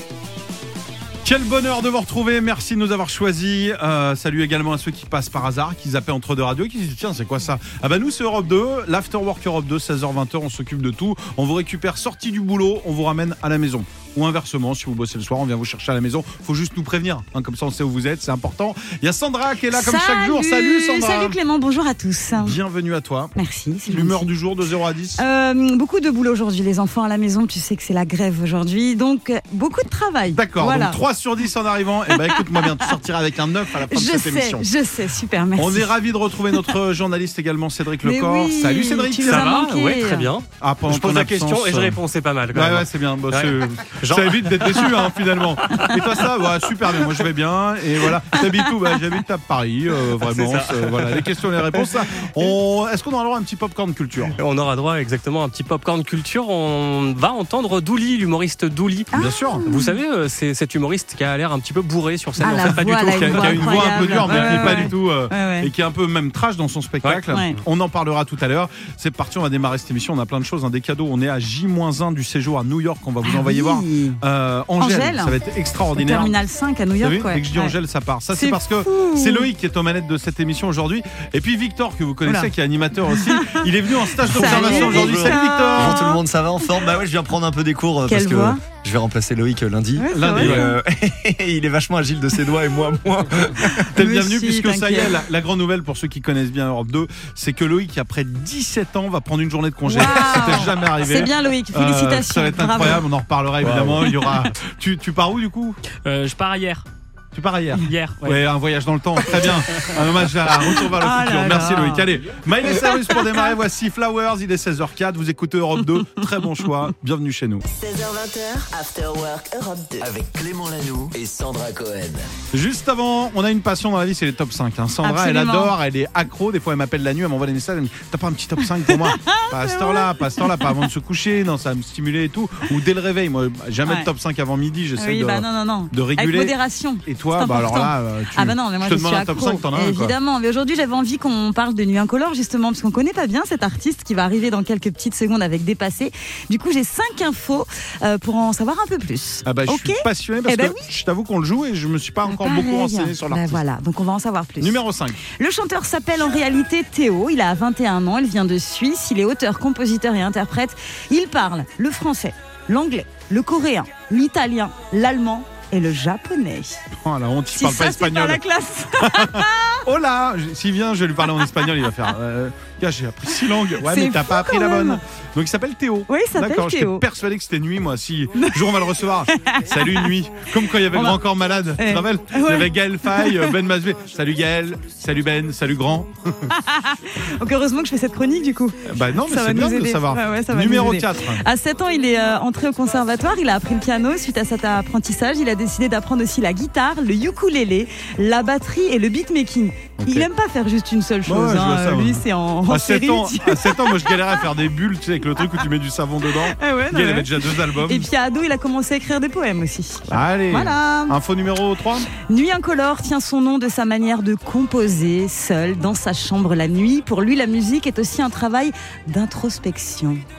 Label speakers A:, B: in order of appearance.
A: Quel bonheur de vous retrouver, merci de nous avoir choisis. Euh, salut également à ceux qui passent par hasard, qui zappaient entre deux radios, qui se disent tiens c'est quoi ça Ah bah nous c'est Europe 2, l'Afterwork Europe 2, 16h-20h, on s'occupe de tout, on vous récupère sorti du boulot, on vous ramène à la maison. Ou inversement, si vous bossez le soir, on vient vous chercher à la maison, faut juste nous prévenir, hein, comme ça on sait où vous êtes, c'est important. Il y a Sandra qui est là comme chaque jour, salut Sandra
B: Salut Clément, bonjour à tous.
A: Bienvenue à toi.
B: Merci. c'est
A: L'humeur
B: gentil.
A: du jour de 0 à 10
B: Euh, beaucoup de boulot aujourd'hui, les enfants à la maison, tu sais que c'est la grève aujourd'hui, donc euh, beaucoup de travail.
A: D'accord,
B: voilà.
A: donc 3 sur 10 en arrivant, et ben écoute-moi bien, tu sortiras avec un 9 à la fin
B: Je
A: de cette
B: sais,
A: émission.
B: je sais, super, merci.
A: On est ravi de retrouver notre journaliste également Cédric
B: Mais
A: Lecor.
B: oui,
A: Salut Cédric.
B: tu nous as manqué.
C: ouais, très bien.
A: Ah, pendant
C: je pose
A: ton
C: la
A: absence,
C: question et je
A: euh,
C: réponds, c'est pas mal. Quand
A: Ouais,
C: même.
A: ouais, c'est bien. Bon,
C: Ouais.
A: c'est-
C: Genre-
A: Ça évite d'être déçu, hein, finalement. Et toi, ça ouais, Super bien. Moi, je vais bien. Et voilà. T'habites où bah, J'habite à Paris, euh, vraiment.
C: Ah, C'est ça.
A: euh, voilà, les questions et les réponses. Ça, on... Est-ce qu'on aura le droit à un petit popcorn culture
C: On aura droit à exactement un petit popcorn culture. On va entendre Douli, l'humoriste Douli.
B: Ah.
A: Bien sûr.
C: Vous savez, euh, c'est cet humoriste qui a l'air un petit peu bourré sur scène.
B: Ah,
C: en
B: la
A: Pas
B: voix,
C: fait.
A: du
B: là,
A: tout, qui a,
B: une
A: qui a une voix un peu
B: incroyable.
A: dure, mais
B: Ouais,
A: qui n'est pas
B: ouais.
A: du tout. euh,
B: Ouais, ouais.
A: Et qui est un peu même trash dans son spectacle.
B: Ouais. Ouais.
A: On en parlera tout à l'heure. C'est parti, on va démarrer cette émission. On a plein de choses, hein, des cadeaux. On est à J-1 du séjour à New York. On va vous
B: Ah
A: envoyer
B: oui.
A: voir euh, Angèle.
B: Angèle.
A: Ça va être
B: Au
A: extraordinaire.
B: Terminal 5 à New
A: Vous
B: York.
A: savez,
B: ouais.
A: dès que je dis
B: Ouais.
A: Angèle, ça part. Ça, c'est
B: C'est
A: parce que
B: fou.
A: c'est Loïc qui est aux manettes de cette émission aujourd'hui. Et puis Victor, que vous connaissez,
D: Oula.
A: qui est animateur aussi. Il est venu en stage
B: Salut,
A: d'observation aujourd'hui.
B: Victor.
A: Salut Victor
D: Bonjour tout le monde, ça va en forme Bah ouais, je viens prendre un peu des cours euh,
B: Quelle
D: parce que
B: voix
D: je vais remplacer Loïc euh, lundi.
B: Ouais, c'est
A: L'un
D: Et,
B: vrai.
A: des-
D: euh, il est vachement agile de ses doigts et moi moins.
A: T'es le
B: Mais
A: bienvenu
B: si,
A: puisque ça y est,
B: t'inquiète.
A: la, la grande nouvelle pour ceux qui connaissent bien Europe 2, c'est que Loïc, après 17 ans, va prendre une journée de congé.
B: Waouh.
A: C'était jamais arrivé.
B: C'est bien Loïc,
A: Euh,
B: félicitations.
A: ça va être
B: bravo.
A: incroyable, on en reparlera évidemment. Il y aura. Tu, tu pars où du coup
E: Euh, je pars hier.
A: Tu pars hier
E: Hier.
A: Ouais.
E: ouais.
A: un voyage dans le temps, très bien. Un hommage à Retour vers le
B: Ah
A: futur.
B: là
A: Merci
B: là.
A: Loïc. Allez, Miley Cyrus pour démarrer. Voici Flowers, il est 16h04. Vous écoutez Europe 2. Très bon choix. Bienvenue chez nous.
F: 16h, 20h, After Work Europe 2.
G: Avec Clément Lanoux et Sandra Cohen.
A: Juste avant, on a une passion dans la vie, c'est les top 5. hein. Sandra, elle
B: Absolument.
A: adore, elle est accro. Des fois, elle m'appelle la nuit, elle m'envoie des messages. Elle me dit T'as pas un petit top 5 pour moi Pas à cette heure-là, pas à cette heure-là, pas avant de se coucher. Non, ça va me stimuler et tout. Ou dès le réveil. Moi, jamais de
B: Ouais.
A: top 5 avant midi. J'essaie
B: Oui,
A: de.
B: bah non, non, non.
A: de
B: Avec
A: réguler.
B: modération.
A: Et toi,
B: C'est
A: bah alors
B: important.
A: là, euh, tu,
B: Ah bah non, mais moi
A: je te
B: je suis
A: demande un top
B: accro.
A: 5, t'en as un. quoi.
B: Évidemment, mais aujourd'hui j'avais envie qu'on parle de Nuit Incolore justement parce qu'on connaît pas bien cet artiste qui va arriver dans quelques petites secondes avec Dépassé. Du coup j'ai cinq infos euh, pour en savoir un peu plus.
A: Ah bah,
B: ok
A: je suis passionné parce
B: Eh ben
A: que je t'avoue qu'on le joue et je me suis pas encore
B: Pareil.
A: beaucoup renseigné sur
B: Bah
A: l'artiste.
B: voilà, donc on va en savoir plus.
A: Numéro 5.
B: Le chanteur s'appelle en réalité Théo, il a 21 ans, il vient de Suisse, il est auteur, compositeur et interprète. Il parle le français, l'anglais, le coréen, l'italien, l'allemand et le japonais.
A: Oh la honte, il
B: Si
A: parle pas
B: ça c'est pas
A: espagnol.
B: la classe
A: Oh là je- S'il vient, je vais lui parler en espagnol, il va faire. euh, Gars, j'ai appris six langues. Ouais,
B: C'est
A: mais t'as
B: fou
A: pas appris
B: quand
A: la bonne.
B: même.
A: Donc il s'appelle Théo.
B: Oui, il s'appelle
A: D'accord, j'étais
B: Théo.
A: persuadé que c'était nuit, moi. Si un jour on va le recevoir. Salut nuit. Comme quand il y avait
B: On
A: le
B: va-
A: grand corps malade. Tu
B: Eh.
A: te rappelles Il y
B: Ouais.
A: avait Gaël Faye, euh, Ben Masvé. Salut Gaël, salut Ben, salut Grand.
B: Donc heureusement que je fais cette chronique du coup.
A: Bah non, mais
B: Ça va
A: c'est
B: nous
A: bien de le
B: aider.
A: savoir.
B: Ouais, ouais, ça va
A: Numéro
B: nous aider.
A: 4.
B: À 7 ans, il est euh, entré au conservatoire, il a appris le piano. Suite à cet apprentissage, il a décidé d'apprendre aussi la guitare, le ukulélé, la batterie et le beatmaking. Il aime pas faire juste une seule chose.
A: Bah Ouais, ouais, je
B: hein.
A: vois ça,
B: Euh, Lui,
A: ouais.
B: c'est en, en
A: À 7
B: série.
A: ans,
B: tu-
A: à 7 ans, moi je galérais à faire des bulles, tu sais, avec le truc où tu mets du savon dedans.
B: Ah ouais, non,
A: Il avait
B: ouais.
A: déjà deux albums.
B: Et puis à ado, il a commencé à écrire des poèmes aussi.
A: Allez.
B: Voilà.
A: Info numéro 3.
B: Nuit incolore tient son nom de sa manière de composer, seul, dans sa chambre la nuit. Pour lui, la musique est aussi un travail d'introspection.